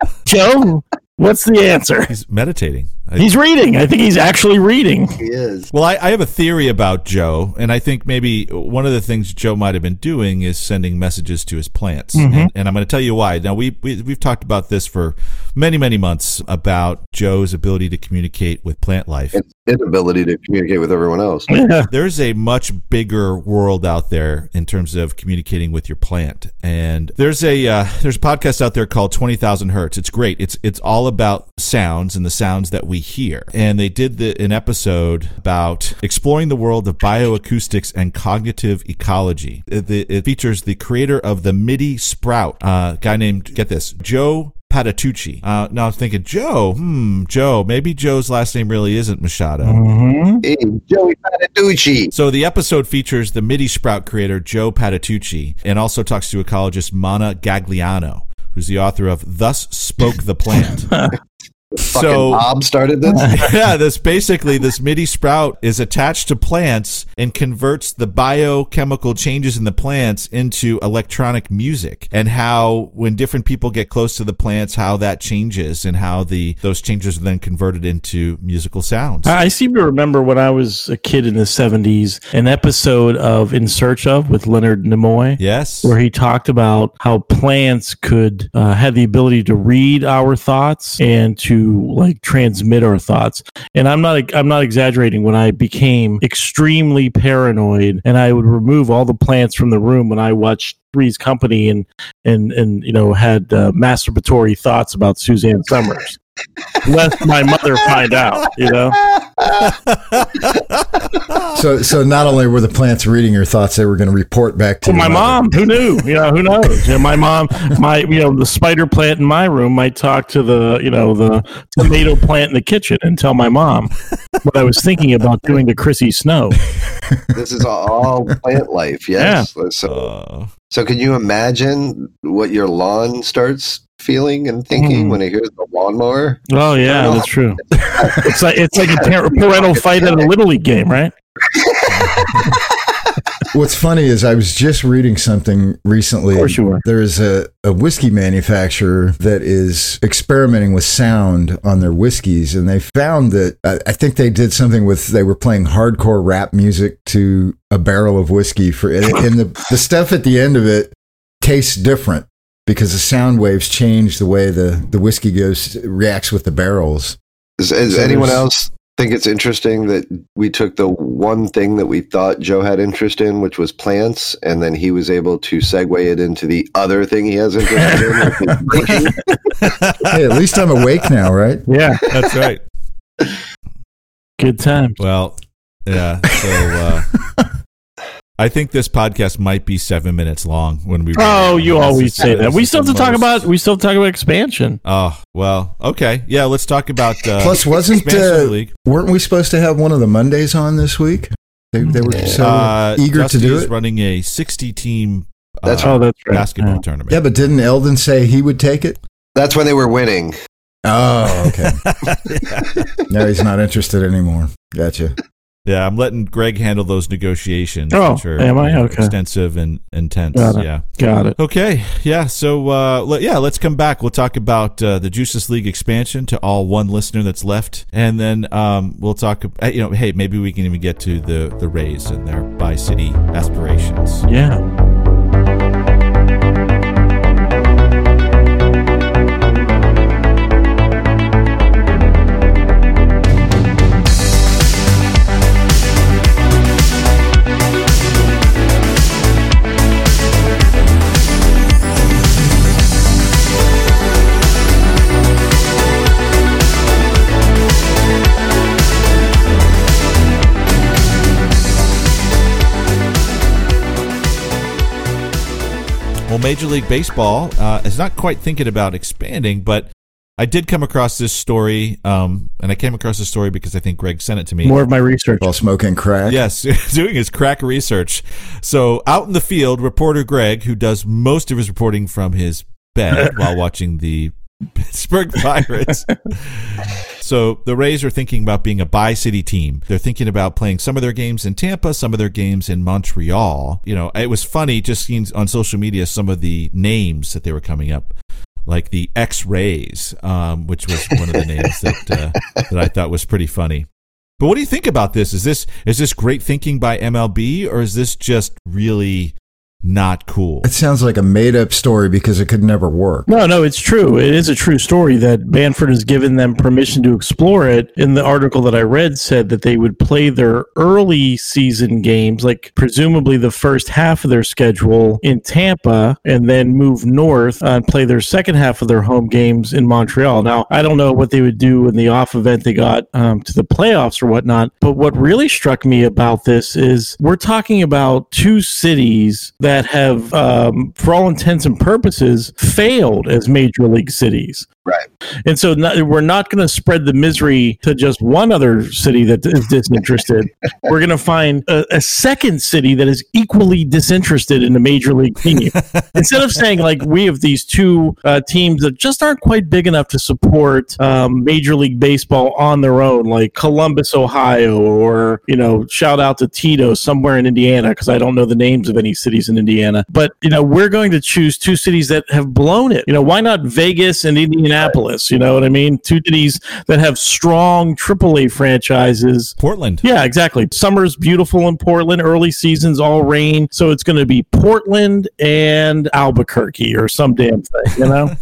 Joe, what's the answer? He's meditating. I- He's reading. I think he's actually reading. He is. Well, I, I have a theory about Joe, and I think maybe one of the things Joe might have been doing is sending messages to his plants, mm-hmm. and, and I'm going to tell you why. Now, we, we we've talked about this for many many months about Joe's ability to communicate with plant life. It's inability to communicate with everyone else. There's a much bigger world out there in terms of communicating with your plant, and there's a uh, there's a podcast out there called Twenty Thousand Hertz. It's great. It's it's all about sounds and the sounds that we hear. And they did the, an episode about exploring the world of bioacoustics and cognitive ecology. It, it features the creator of the MIDI Sprout, uh, a guy named get this Joe. Patitucci. Uh, now I'm thinking, Joe, hmm, Joe. Maybe Joe's last name really isn't Machado. Hey, Joey Patitucci. So the episode features the MIDI Sprout creator Joe Patitucci and also talks to ecologist Mana Gagliano, who's the author of Thus Spoke the Plant. Fucking so Bob started this. yeah, this basically this MIDI sprout is attached to plants and converts the biochemical changes in the plants into electronic music and how when different people get close to the plants how that changes and how the those changes are then converted into musical sounds. I seem to remember when I was a kid in the 70s, an episode of In Search of with Leonard Nimoy. yes. Where he talked about how plants could uh, have the ability to read our thoughts and to like transmit our thoughts. And I'm not I'm not exaggerating. When I became extremely paranoid, and I would remove all the plants from the room when I watched Three's Company and and and you know had uh, masturbatory thoughts about Suzanne Somers. Lest my mother find out, you know. So, so not only were the plants reading your thoughts, they were going to report back to Well, my mother. mom, who knew? You know, who knows? You know, my mom, my you know, the spider plant in my room might talk to the you know the tomato plant in the kitchen and tell my mom what I was thinking about doing to Chrissy Snow. this is all plant life. Yes. So, Uh, so can you imagine what your lawn starts feeling and thinking Mm. when it hears the lawnmower? Oh yeah, that's true. It's like it's like a par- parental fight at a little league game, right? What's funny is I was just reading something recently. Of course you were. There is a, a whiskey manufacturer that is experimenting with sound on their whiskeys, and they found that I, I think they did something with they were playing hardcore rap music to a barrel of whiskey for, and the the stuff at the end of it tastes different because the sound waves change the way the the whiskey goes reacts with the barrels. Does, does So anyone else think it's interesting that we took the one thing that we thought Joe had interest in, which was plants, and then he was able to segue it into the other thing he has interest in? which is baking? Hey, at least I'm awake now, right? Yeah, that's right. good times. Well, yeah. So uh, I think this podcast might be seven minutes long when we. Oh, you This always is- say that. We still have to talk most- about we still talk about expansion. Oh well, okay, yeah. Let's talk about. Uh, Plus, wasn't expansion uh, the league. weren't we supposed to have one of the Mondays on this week? They, they were so Uh, eager Dusty to do is it. running a sixty-team. Uh, That's Oh, that's right. basketball Yeah. tournament. Yeah, but didn't Eldon say he would take it? That's when they were winning. Oh, okay. no, he's not interested anymore. Gotcha. Yeah, I'm letting Greg handle those negotiations. Oh, which are, am I? Okay. Extensive and intense. Got. Yeah. Got it. Okay. Yeah. So, uh, let, yeah, let's come back. We'll talk about uh, the Juices League expansion to all one listener that's left, and then um, we'll talk. uh, You know, hey, maybe we can even get to the the Rays and their bi city aspirations. Yeah. Well, Major League Baseball uh, is not quite thinking about expanding, but I did come across this story, um, and I came across this story because I think Greg sent it to me. More of my research. While smoking crack. Yes, doing his crack research. So out in the field, reporter Greg, who does most of his reporting from his bed while watching the Pittsburgh Pirates. So the Rays are thinking about being a bi-city team. They're thinking about playing some of their games in Tampa, some of their games in Montreal. You know, it was funny just seeing on social media some of the names that they were coming up like the X Rays, um, which was one of the names that uh, that I thought was pretty funny. But what do you think about this? Is this is this great thinking by MLB, or is this just really not cool. It sounds like a made up story because it could never work. No, no, it's true. It is a true story that Manfred has given them permission to explore it. In the article that I read, said that they would play their early season games, like presumably the first half of their schedule in Tampa, and then move north and play their second half of their home games in Montreal. Now, I don't know what they would do in the off event they got um, to the playoffs or whatnot, but what really struck me about this is we're talking about two cities that that have, um, for all intents and purposes, failed as major league cities. Right. And so not, we're not going to spread the misery to just one other city that is disinterested. we're going to find a, a, second city that is equally disinterested in the major league team. Instead of saying, like, we have these two uh, teams that just aren't quite big enough to support um, Major League Baseball on their own, like Columbus, Ohio, or, you know, shout out to Tito somewhere in Indiana, because I don't know the names of any cities in Indiana. But, you know, we're going to choose two cities that have blown it. You know, why not Vegas and Indiana? Indianapolis. You know what I mean? Two cities that have strong AAA franchises. Portland. Yeah, exactly. Summer's beautiful in Portland. Early seasons all rain, so it's going to be Portland and Albuquerque or some damn thing. You know.